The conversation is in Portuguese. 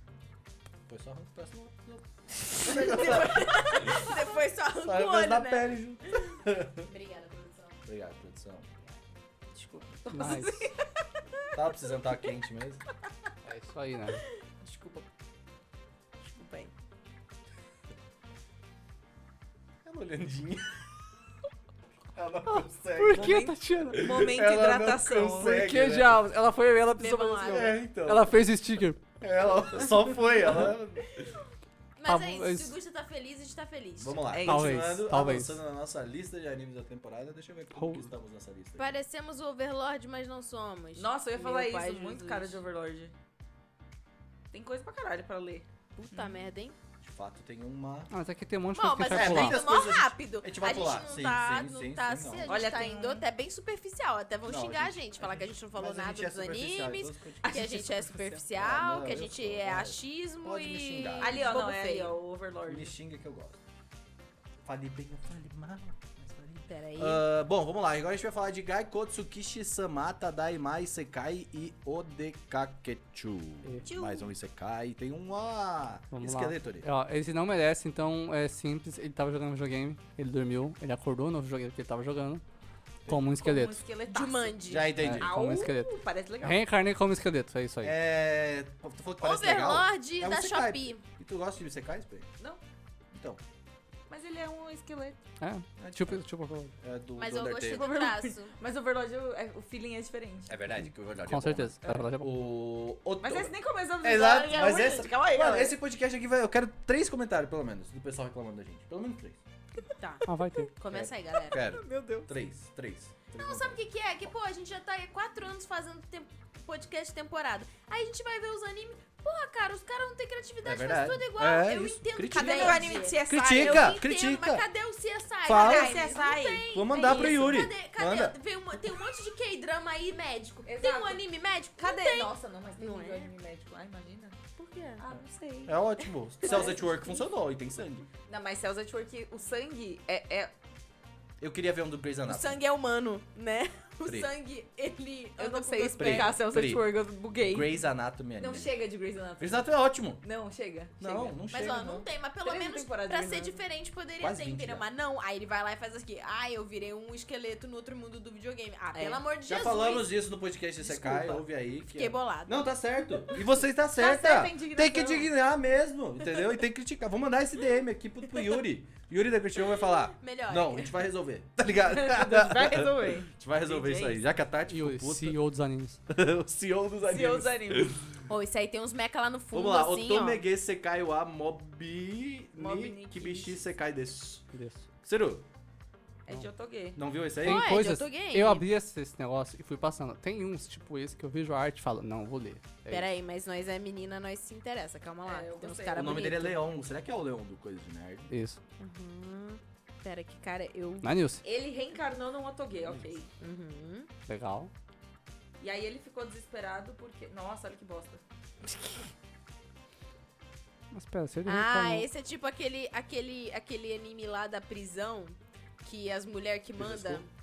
Foi só arranca o próximo. Depois só arranca Só o arranca olho, na né? pele junto. Obrigada, produção. Obrigado, produção. Desculpa. Mas Tava precisando estar quente mesmo. é isso aí, né? Desculpa. Desculpa aí. Ela É olhandinha. Ela não consegue. Por que, Tatiana? Momento Ela não hidratação. consegue. Por que, né? diabos? Ela foi, ela precisou Bebam fazer assim, água. É, então. É, ó. Ela fez o sticker. Ela só foi, ela. Mas Tá é bom, isso. é Se isso. o Gusta tá feliz, a gente tá feliz. Vamos lá, É isso. Talvez, continuando, talvez. avançando na nossa lista de animes da temporada. Deixa eu ver como Hold. que estamos nessa lista. aqui. Parecemos o Overlord, mas não somos. Nossa, eu ia falar Meu isso. pai muito Jesus. cara de Overlord. Tem coisa pra caralho pra ler. Hum. Puta merda, hein? De fato, tem uma. Ah, mas aqui tem um monte de Bom, coisa que a mas gente é vai bem pular. das tudo mó coisas a gente- rápido. a gente vai pular. não Sim, tá, sim, não sim, sim, tá se não. a gente Olha, tá tem indo um- até bem superficial. Até vão Não, a xingar a gente- gente, falar que a gente não falou Mas a nada gente é dos superficial, animes, todos os que a gente é Ah, superficial, não, que a eu gente sou, é vai. achismo Pode me e. xingar. Ali, ó, bobo não, é ali, feio. ó, o Me Overlord. xinga que eu gosto. Falei bem, eu falei mal, mas falei Peraí. Ah, bom, vamos lá. Agora a gente vai falar de Gaikotsu Kishi Samata Daimai Sekai e Odekakechu. Tchum. Mais um Isekai. Tem um ah, Vamos lá. É esqueleto ali. Ó, esse não merece, então é simples. Ele tava jogando um videogame, ele dormiu, ele acordou no videogame que ele tava jogando, como um Como um esqueleto. esqueletaço. Jumanji. Já entendi. É, como um esqueleto. Parece legal. Reencarnei como esqueleto, é isso aí. É. pô, Tu falou que parece legal. Overlord É um da Isekai. Shopee. E tu gosta de Isekais, Pei? Não. Então. Mas ele é um esqueleto. É, É, tipo, tipo, é do, Mas do eu gostei Undertale. do traço. Mas o Overlord, o, é- o feeling é diferente. É verdade que o verdade é com bom, certeza. né? Tá falando, é né? bom. O. Mas esse nem começou a avisar, Exato, ele é mas ruim. esse. Calma aí, Mano, galera. esse podcast aqui vai. Eu quero três comentários, pelo menos, do pessoal reclamando da gente. Pelo menos três. Tá, Ah, vai ter. começa aí, galera. Quero. Meu Deus. Três, três. três Não, sabe o que, que é? Que, pô, a gente já tá aí quatro anos fazendo tem- podcast temporada. Aí a gente vai ver os animes. Porra, cara, os caras não têm É criatividade, verdade. faz tudo igual. É, eu isso. entendo Critica. que Cadê vende. meu anime de CSI? Critica. Eu entendo, critica. Mas cadê o CSI? Fala. Cadê Cadê o CSI? Vou mandar é pro isso. Yuri. Cadê? cadê? Manda. Vem uma- tem um monte de K-drama aí médico. Tem Exato. um anime médico? Cadê? Não tem. Nossa, não, mas tem Não um é? anime médico lá, imagina. Por quê? Ah, não sei. É ótimo. Cells at Work funcionou e tem sangue. Não, mas Cells at Work, o sangue é... é- Eu queria ver um do Grey's O Anatomy. sangue é humano, né? O Pri. sangue, ele. eu anda não com sei dois pés. explicar Cells at Pri. Work, eu buguei. Grey's Anatomy anime. Não chega de Grey's Anatomy. Grey's Anatomy é ótimo. Não, chega. Não, chega. não Mas chega. ó, não tem, mas pelo Três né? menos temporadas pra de ser Nirvana. diferente poderia Quase é. ser, 20 entendeu? já. Mas não, aí ele vai lá e faz aqui. Ah, eu virei um esqueleto no outro mundo do videogame. Ah, É. pelo amor de Já Jesus. falamos disso no podcast de Sekai, Desculpa. ouve aí. Que Fiquei é- bolado. Não, tá certo. E você está certa. certa a indignação. tem que indignar mesmo, entendeu? E tem que criticar. Vou mandar esse DM aqui pro, pro Yuri. Yuri da Cristian vai falar. Melhor. Não, a gente vai resolver, tá ligado? Vai resolver. A gente vai resolver isso aí. Já que a Tati E o ficou Tipo, puta, CEO dos animes. o CEO dos animes. CEO dos animes. Ô, isso aí tem uns meca lá no fundo, Vamos lá, assim, ó. Otomege Sekai wa Mobi Mobi ni ni Kibishi Kibishi. Sekai desu. Desse. Ciru, É de Otogue. não viu esse aí? Tem Pode, eu coisas. tô gay. Eu abri esse, esse negócio e fui passando. Tem uns, tipo esse, que eu vejo a arte e falo, não, vou ler. É Pera aí, mas nós é menina, nós se interessa. Calma lá, É, eu tem uns gostei. O caras nome dele é Leon. Será que é o Leon do Coisa de Nerd? Isso. Uhum. é Pera, que cara eu... Na News. Ele reencarnou num Otogue, ok. Uhum. Legal. E aí ele ficou desesperado porque... Nossa, olha que bosta. Mas pera, tá se ele Ah, reencarnou- esse é tipo aquele, aquele, aquele anime lá da prisão que as mulheres que Prison mandam. School?